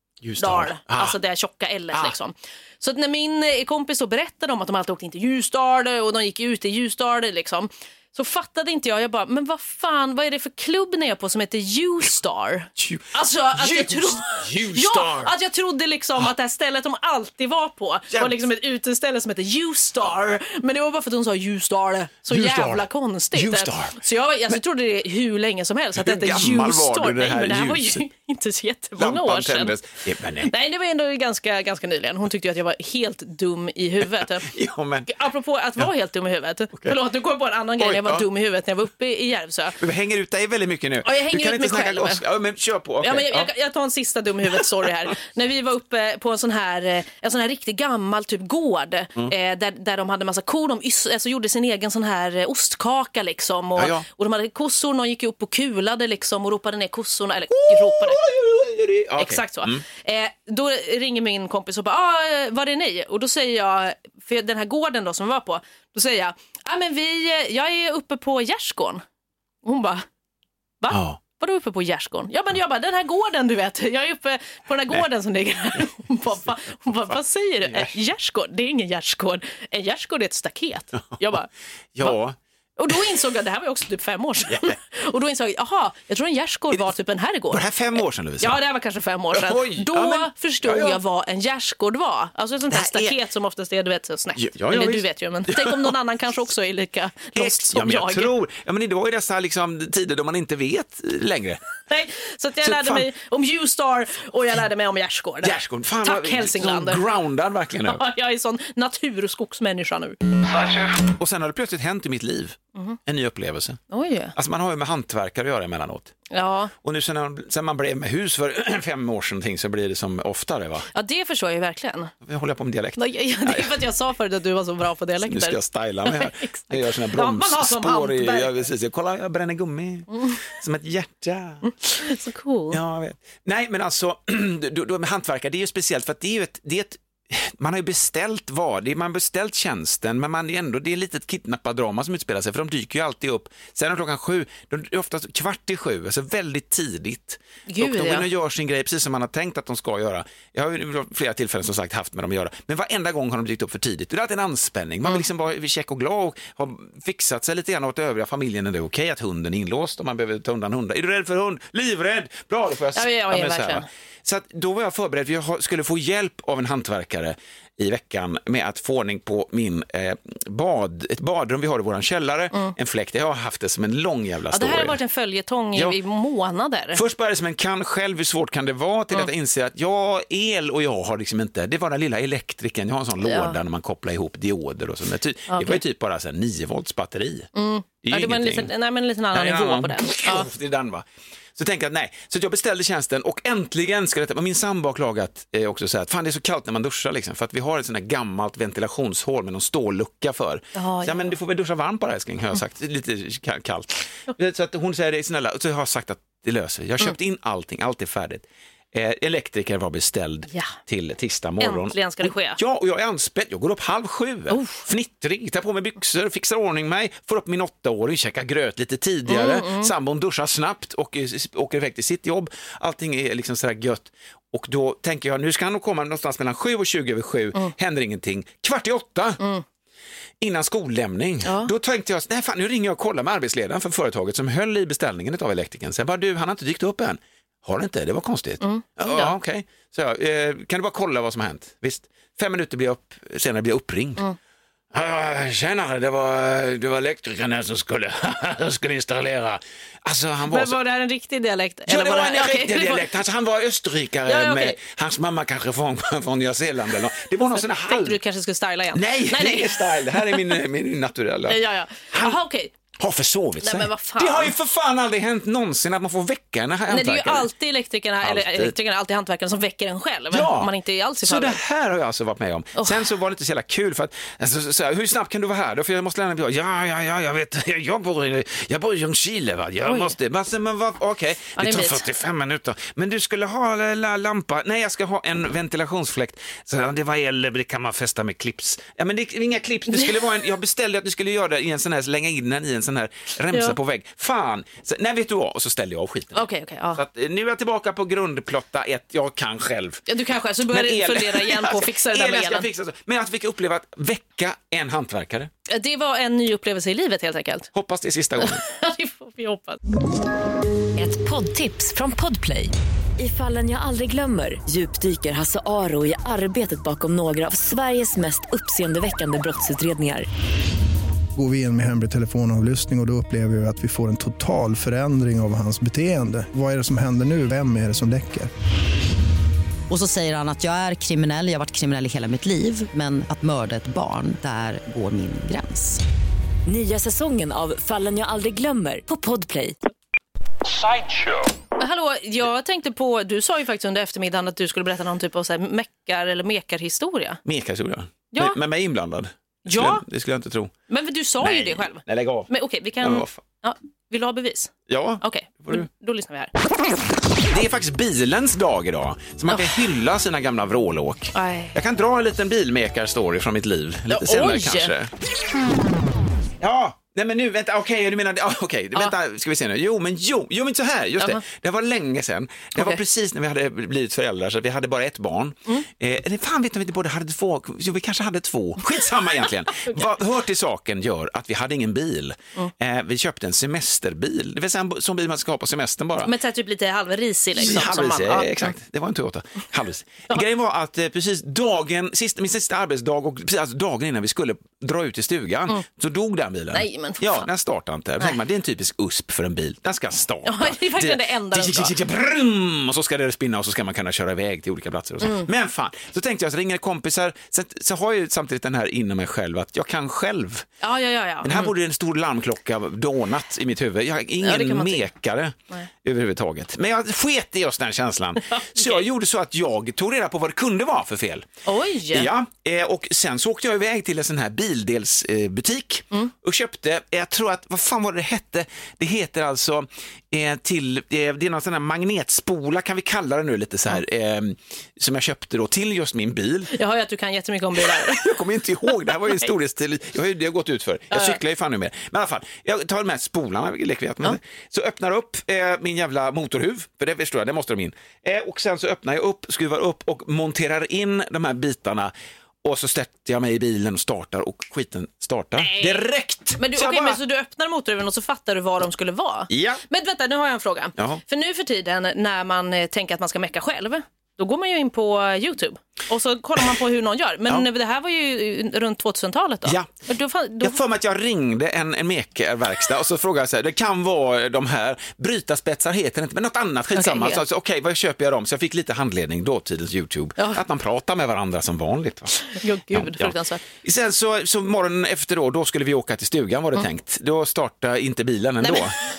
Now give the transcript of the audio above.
Ljusdal. Dal, Ah. alltså det här tjocka L Ah. liksom. Så att när min eh, kompis då berättade om att de alltid åkte in till Ljusdal och de gick ut i Ljusdal liksom, så fattade inte jag. Jag bara, men vad fan, vad är det för klubb ni är på som heter Ljusdal? Ju- Alltså att jag, tro... Ljusdal. ja, att jag trodde liksom att det här stället de alltid var på var Jämt. liksom ett uteställe som heter Ljusdar. Men det var bara för att hon sa Ljusdar. Så Ljusdal. jävla konstigt. Ljusdal. Så jag, alltså, trodde det hur länge som helst att det Hur hette gammal var Ljusdal. du det Nej, här men det här var ju ljuset? inte så jättemånga alltså, år Lampan sedan. tändes. Ja, men, eh, nej. Nej, det var ändå ganska, ganska nyligen. Hon tyckte ju att jag var helt dum i huvudet. Ja, men... Apropå att vara helt dum i huvudet. Förlåt, nu kom jag på en annan grej Oj, när jag var ja. dum i huvudet när jag var uppe i Järvsö. Du hänger ut dig väldigt mycket nu. Ja, jag hänger du kan ut inte mig snacka själv. loss. Ja, men kör på. Ja, men Okej, jag, jag, jag tar en sista dum i huvudet, sorry här. När vi var uppe på en sån här, eh, en sån här riktigt gammal typ gård Mm. eh, där, där de hade massa kor, de ys- alltså gjorde sin egen sån här eh, ostkaka liksom. Och, Ja, ja. och de hade kossor, någon gick upp och kulade liksom och ropade ner kossorna, eller ropade. Ja, Mm. okej. Exakt så. Eh, då ringer min kompis och bara, ah, eh, var är ni? Och då säger jag, för den här gården då som vi var på, då säger jag, ah, men vi, eh, jag är uppe på gärdsgården. Och Hon bara, va? Ja. Vadå uppe på gärdsgården? Ja men jag bara, den här gården du vet, jag är uppe på den här gården som ligger här. Hon bara, "Va?" hon bara vad säger Eh, du? En gärdsgård? Det är ingen gärdsgård. En gärdsgård är ett staket. Jag bara, Ja, Och då insåg jag, det här var ju också typ fem år sedan. Och då insåg jag, jaha, jag tror en gärdsgård var typ en herrgård. Var det här fem år sedan Lovisa? Ja, det här var kanske fem år sedan. Oj, då ja, men- förstod ja, ja. jag vad en gärdsgård var. Alltså ett sånt här Det här är- staket som oftast är du vet, så snett. Ja, ja, Eller du visst. vet ju, men tänk om någon annan kanske också är lika lost ja, som men jag, jag. tror, ja, men det var ju dessa liksom, tider då man inte vet längre. Nej, så att jag Så lärde fan- mig om U-star och jag lärde mig om gärdsgård. Gärdsgård, fan Tack vad- Hälsingland. sån groundad verkligen nu. Ja, jag är sån natur och skogsmänniska nu. Such a Och sen har det plötsligt hänt i mitt liv, Mhm. en ny upplevelse. Oj. Alltså man har ju med hantverkare att göra emellanåt. Ja. Och nu sen, sen man blev med hus för fem år sedan någonting, så blir det som oftare va? ja, det förstår jag ju verkligen. Jag håller på med dialekt. Ja, ja, Det är för att jag sa förut att du var så bra på dialekter. Nu ska jag styla mig här. Exakt. Jag gör såna här Ja, man har som bromsspår. i, hantverkare. Mm. ja, precis. Jag, kolla, jag bränner gummi. Som ett hjärta. Så cool. Ja, jag vet. Nej, men alltså, då, då med hantverkare, det är ju speciellt för att det är ju ett, det är ett man har ju beställt vad, det är- man har beställt tjänsten, men man är ändå, det är lite ett kidnappardrama som utspelar sig, för de dyker ju alltid upp. Sen är klockan sju, de är oftast kvart i sju, alltså väldigt tidigt. Gud, och de ja. går in och gör sin grej precis som man har tänkt att de ska göra. Jag har ju vid flera tillfällen som sagt haft med dem att göra, men varenda gång har de dykt upp för tidigt. Det är alltid en anspänning, man vill liksom vara check och glad och ha fixat sig lite grann åt övriga familjen. Är det okej att hunden är inlåst om man behöver ta undan hundar? Är du rädd för hund? Livrädd! Bra, då får jag Ja, ja, ja, men så här, verkligen. va. Så att då var jag förberedd, för jag har- skulle få hjälp av en hantverkare i veckan med att få ordning på min eh, bad, ett badrum vi har i våran källare, en fläkt. Jag har haft det som en lång jävla Mm. Ja, det story. här har varit en följetong i, Ja. i månader. Först började det som en kan själv, hur svårt kan det vara, till att jag inser att jag, el och jag har liksom inte, det var den lilla elektrikern, jag har en sån låda när man kopplar ihop dioder och sånt. Det, ty- det var ju typ bara så här 9 volts batteri. Det är Ja, ju det var en ingenting. liten, nej, men en liten annan Nej, en nivå annan. på den. Ja. Det är den va. Så tänkte jag att nej, så att jag beställde tjänsten och äntligen ska detta, men min sambo har klagat eh, också så här att fan det är så kallt när man duschar liksom för att vi har ett sånt här gammalt ventilationshål med någon stållucka för. så, ja. men du får väl duscha varmt bara älskling har jag sagt, Mm. lite ka- kallt. Eh, Så att hon säger det snälla, så jag har sagt att det löser sig. Jag har köpt Mm. in allting, allt är färdigt. Eh, elektriker var beställd Ja. till tisdag morgon. Äntligen ska det ske. Ja, och jag är anspänd. Jag går upp halv sju, fnittrig, tar på mig byxor, fixar ordning mig, får upp min åttaåring, käkar gröt lite tidigare, Mm, sambon duschar snabbt och eh, s- åker iväg till sitt jobb. Allting är liksom sådär gött. Och då tänker jag, nu ska han nog komma någonstans mellan sju och tjugo över sju, Mm. händer ingenting. Kvart i åtta, innan skollämning, då tänkte jag, nej fan, nu ringer jag och kollar med arbetsledaren för företaget som höll i beställningen av elektrikern. Sen bara, du, han har inte dykt upp än. Har han inte? Det var konstigt. Mm. Ja, ja, okej. Så jag, eh, kan du bara kolla vad som har hänt? Visst. Fem minuter blir jag upp, senare blir jag uppringd. Mm. Ah, Tjena, det var, det var elektrikern här som skulle, som skulle installera. Alltså han var Men så... var det här en riktig dialekt? Ja, det var en okej, riktig det var- dialekt. Alltså, han var österrikare Ja, ja, med okej. hans mamma kanske från, från Nya Zeeland eller något. Det var någon sån här halv... Tänkte du kanske skulle styla igen? Nej, nej, det nej. är style. Det här är min, min naturella. Ja, ja. Jaha, okej. Har försovit Nej, sig. men vad fan. Det har ju för fan aldrig hänt någonsin att man får väcka en Nej, det är ju hantverkare. alltid elektrikerna, eller Alltid. elektrikerna, alltid hantverkarna som väcker en själv. Om man inte är alls i så det förväg. här har jag alltså varit med om. Sen så var det inte så jävla kul för att, alltså, så, så här, hur snabbt kan du vara här då? För jag måste lämna bilen. Ja, ja, ja, jag vet, jag bor i, jag bor i Ljungskile va. Jag måste, men, alltså, men vad, okej, det är det en tar bit. 45 minuter. Men du skulle ha la, la, lampa, nej jag ska ha en ventilationsfläkt. Så, ja, det var el, det kan man fästa med clips. Ja men det är inga clips, det skulle vara en, jag beställde att du skulle göra det i en sån här, slänga in den i en sån här remsa Ja. på vägg. Fan, så, nej vet du vad, och så ställde jag av skiten. Okej, okej. ja. Så att, eh, nu är jag tillbaka på grundplotta ett, jag kan själv. Ja, du kanske, så börjar Men du el- fundera igen på att fixa det där Elen med ska elen. fixas. Men att vi fick uppleva att väcka en hantverkare. Det var en ny upplevelse i livet helt enkelt. Hoppas det är sista gången. det får vi hoppas. Ett poddtips från Podplay. I fallen jag aldrig glömmer djupdyker Hasse Aro i arbetet bakom några av Sveriges mest uppseendeväckande brottsutredningar. Går vi in med hemlig telefonavlyssning och, och då upplever vi att vi får en total förändring av hans beteende. Vad är det som händer nu? Vem är det som läcker? Och så säger han att jag är kriminell, jag har varit kriminell i hela mitt liv men att mörda ett barn, där går min gräns. Nya säsongen av Fallen jag aldrig glömmer på Podplay. sideshow. Men Hallå, jag tänkte på, du sa ju faktiskt under eftermiddagen att du skulle berätta någon typ av så här meckar eller mekarhistoria. Mekahistoria. Ja. Med, med mig inblandad. Det skulle Ja. jag- Det skulle jag inte tro. Men du sa ju det själv. Nej, lägg av. Men okej, vi Ja, men kan... vad fan. Ja, vill du ha bevis? Ja, Okej, det får du. då, då lyssnar vi här. det är faktiskt bilens dag idag. Så man kan hylla sina gamla vrålåk. Aj. Jag kan Mm. dra en liten bilmekar-story från mitt liv lite senare oj. kanske. Ja, Nej men nu, vänta, okej, du menar, ah, okej, vänta, ska vi se nu. Jo men jo, jo men så här, just Jaha. det. Det var länge sedan. Det var Okej. Mm. precis när vi hade blivit föräldrar, så vi hade bara ett barn. Eh, eller fan vet ni om vi inte både hade två, jo vi kanske hade två. Skitsamma egentligen. Vad hör till saken gör att vi hade ingen bil. Mm. Eh, vi köpte en semesterbil, det vill säga en bo- sån bil man ska ha på semestern bara. Men så här typ lite halvrisig liksom. som Halvvis, man- eh, ja. exakt. Det var en Toyota. Halvvis. Grejen var att eh, precis dagen, sista, min sista arbetsdag och precis, alltså dagen innan vi skulle dra ut i stugan, så dog den bilen. Mm. Nej, men för ja, fan. den startade inte. Då tänker Man, det är en typisk USP för en bil. Den ska starta. Ja, det är verkligen det enda den ska. Brum! Och så ska det spinna och så ska man kunna köra iväg till olika platser. Och så. Mm. Men fan, så tänkte jag, så ringer kompisar, så, så har jag ju samtidigt den här inom mig själv att jag kan själv. ja, ja, ja. ja. Men här borde en stor larmklocka dånat i mitt huvud. Jag är Mm. Ja, det ingen kan man tycka. mekare överhuvudtaget. Men jag sket i just den känslan. Så jag gjorde så att jag tog reda på vad det kunde vara för fel. Oj! Ja, eh, och sen så åkte jag iväg till en sån här bildelsbutik Mm. och köpte, eh, jag tror att, vad fan var det det hette? Det heter alltså eh, till, eh, det är någon sån här magnetspola kan vi kalla det nu lite så här, eh, som jag köpte då till just min bil. Jag hör ju att du kan jättemycket om bilar. Jag kommer inte ihåg, det här var ju historiskt till, jag har ju det har gått ut för. Jag cyklar ju fan nu mer. Men i alla fall, jag tar med spolarna, vilket leker vi att man- Så öppnar upp eh, min jävla motorhuv, för det förstår jag, det måste de in. Eh, och sen så öppnar jag upp, skruvar upp och monterar in de här bitarna. Och så sätter jag mig i bilen och startar och skiten startar direkt. Men du, Så jag okej, bara- men så du öppnar motorhuven och så fattar du var de skulle vara? Ja. Men vänta, nu har jag en fråga. Jaha. För nu för tiden när man eh, tänker att man ska mecka själv, då går man ju in på eh, Youtube och så kollar man på hur någon gör. Men det här var ju eh, runt 2000-talet då. Ja. Och Då, fan- då, Jag får mig att jag ringde en, en mekerverkstad och så frågade jag så här, det kan vara de här, brytarspetsar heter det inte, men något annat, skitsamma. Okej, Okay, ja. så, Okej, vad köper jag dem? Så jag fick lite handledning, dåtidens YouTube, Ja. att man pratar med varandra som vanligt. Va? Ja, gud, fruktansvärt. Sen så, så morgonen efter då, då skulle vi åka till stugan var Mm. det tänkt. Då startade inte bilen ändå. men-